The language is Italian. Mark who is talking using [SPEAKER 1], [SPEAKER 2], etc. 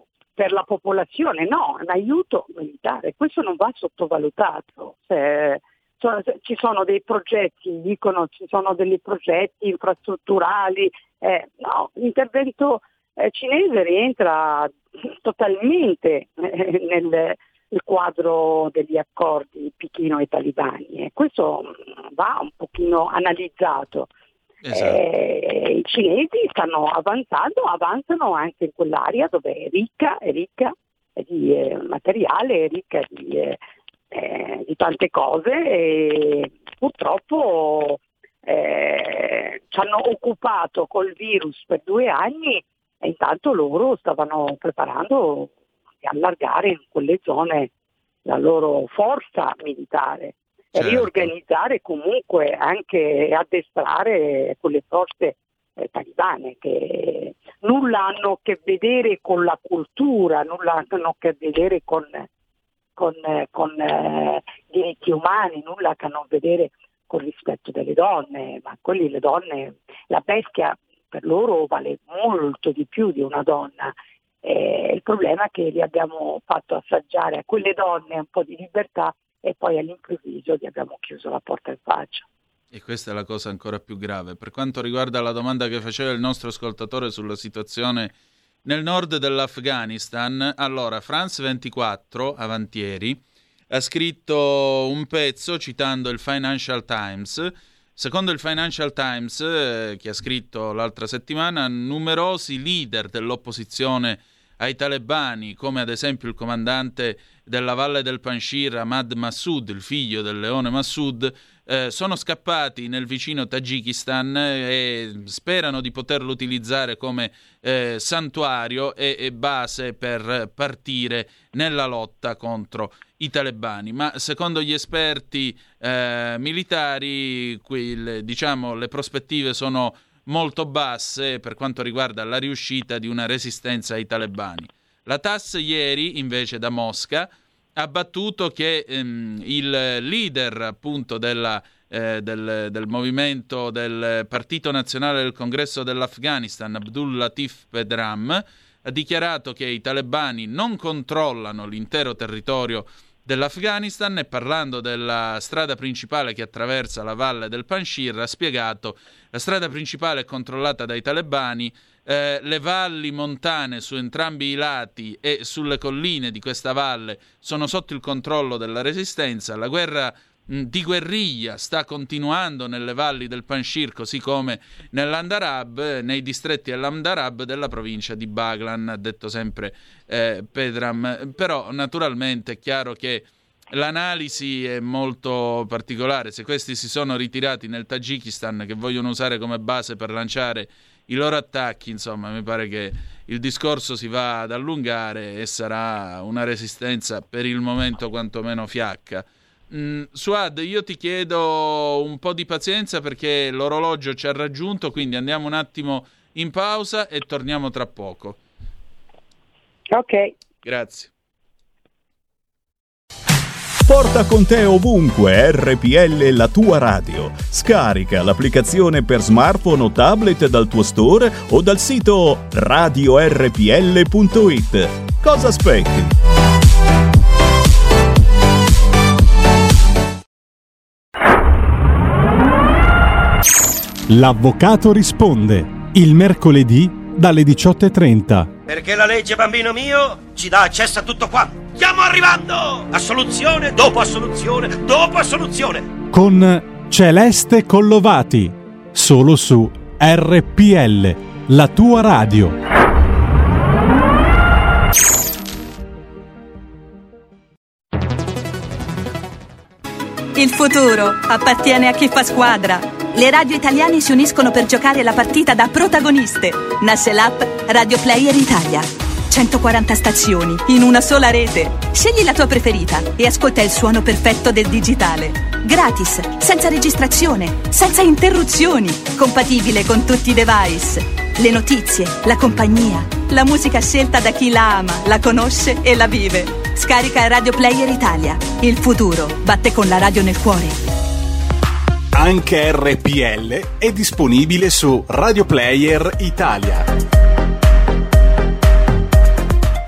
[SPEAKER 1] per la popolazione, no, un aiuto militare, questo non va sottovalutato. Se, ci sono dei progetti, dicono ci sono dei progetti infrastrutturali, eh, no, l'intervento eh, cinese rientra totalmente eh, nel, il quadro degli accordi Pichino e talibani e questo mm, va un pochino analizzato. Esatto. Eh, I cinesi stanno avanzando, avanzano anche in quell'area dove è ricca, è ricca di eh, materiale, è ricca di, eh, di, tante cose e purtroppo eh, ci hanno occupato col virus per due anni e intanto loro stavano preparando allargare in quelle zone la loro forza militare certo. e riorganizzare comunque anche addestrare quelle forze eh, talibane che nulla hanno a che vedere con la cultura, nulla hanno a che vedere con, con, con eh, diritti umani, nulla hanno a vedere con il rispetto delle donne, ma quelli le donne, la bestia per loro vale molto di più di una donna eh, il problema è che li abbiamo fatto assaggiare a quelle donne un po' di libertà e poi all'improvviso gli abbiamo chiuso la porta in faccia.
[SPEAKER 2] E questa è la cosa ancora più grave. Per quanto riguarda la domanda che faceva il nostro ascoltatore sulla situazione nel nord dell'Afghanistan, allora France 24, avantieri, ha scritto un pezzo citando il Financial Times. Secondo il Financial Times, eh, che ha scritto l'altra settimana, numerosi leader dell'opposizione ai talebani, come ad esempio il comandante della Valle del Panshir, Ahmad Massoud, il figlio del leone Massoud, eh, sono scappati nel vicino Tagikistan e sperano di poterlo utilizzare come eh, santuario e, e, base per partire nella lotta contro i talebani. Ma secondo gli esperti eh, militari, qui, diciamo, le prospettive sono molto basse per quanto riguarda la riuscita di una resistenza ai talebani. La TAS ieri, invece, da Mosca, ha battuto che ehm, il leader appunto della, eh, del, del, movimento del Partito Nazionale del Congresso dell'Afghanistan, Abdul Latif Pedram, ha dichiarato che i talebani non controllano l'intero territorio dell'Afghanistan e parlando della strada principale che attraversa la valle del Panshir ha spiegato la strada principale è controllata dai talebani, eh, le valli montane su entrambi i lati e sulle colline di questa valle sono sotto il controllo della resistenza, la guerra di guerriglia sta continuando nelle valli del Panshir così come nell'Andarab, nei distretti dell'Andarab della provincia di Baglan, ha detto sempre eh, Pedram. Però naturalmente è chiaro che l'analisi è molto particolare. Se questi si sono ritirati nel Tagikistan che vogliono usare come base per lanciare i loro attacchi, insomma, mi pare che il discorso si va ad allungare e sarà una resistenza per il momento quantomeno fiacca. Mm, Suad, io ti chiedo un po' di pazienza perché l'orologio ci ha raggiunto, quindi andiamo un attimo in pausa e torniamo tra poco.
[SPEAKER 1] Ok.
[SPEAKER 2] Grazie.
[SPEAKER 3] Porta con te ovunque RPL la tua radio. Scarica l'applicazione per smartphone o tablet dal tuo store o dal sito radiorpl.it. Cosa aspetti?
[SPEAKER 4] L'avvocato risponde il mercoledì dalle 18.30.
[SPEAKER 5] Perché la legge, bambino mio, ci dà accesso a tutto qua. Stiamo arrivando! Assoluzione dopo assoluzione dopo assoluzione.
[SPEAKER 4] Con Celeste Collovati, solo su RPL, la tua radio.
[SPEAKER 6] Il futuro appartiene a chi fa squadra le radio italiane si uniscono per giocare la partita da protagoniste. Nasce l'app Radio Player Italia. 140 stazioni in una sola rete. Scegli la tua preferita e ascolta il suono perfetto del digitale. Gratis, senza registrazione, senza interruzioni, compatibile con tutti i device. Le notizie, la compagnia, la musica scelta da chi la ama, la conosce e la vive. Scarica Radio Player Italia. Il futuro batte con la radio nel cuore.
[SPEAKER 4] Anche RPL è disponibile su Radio Player Italia.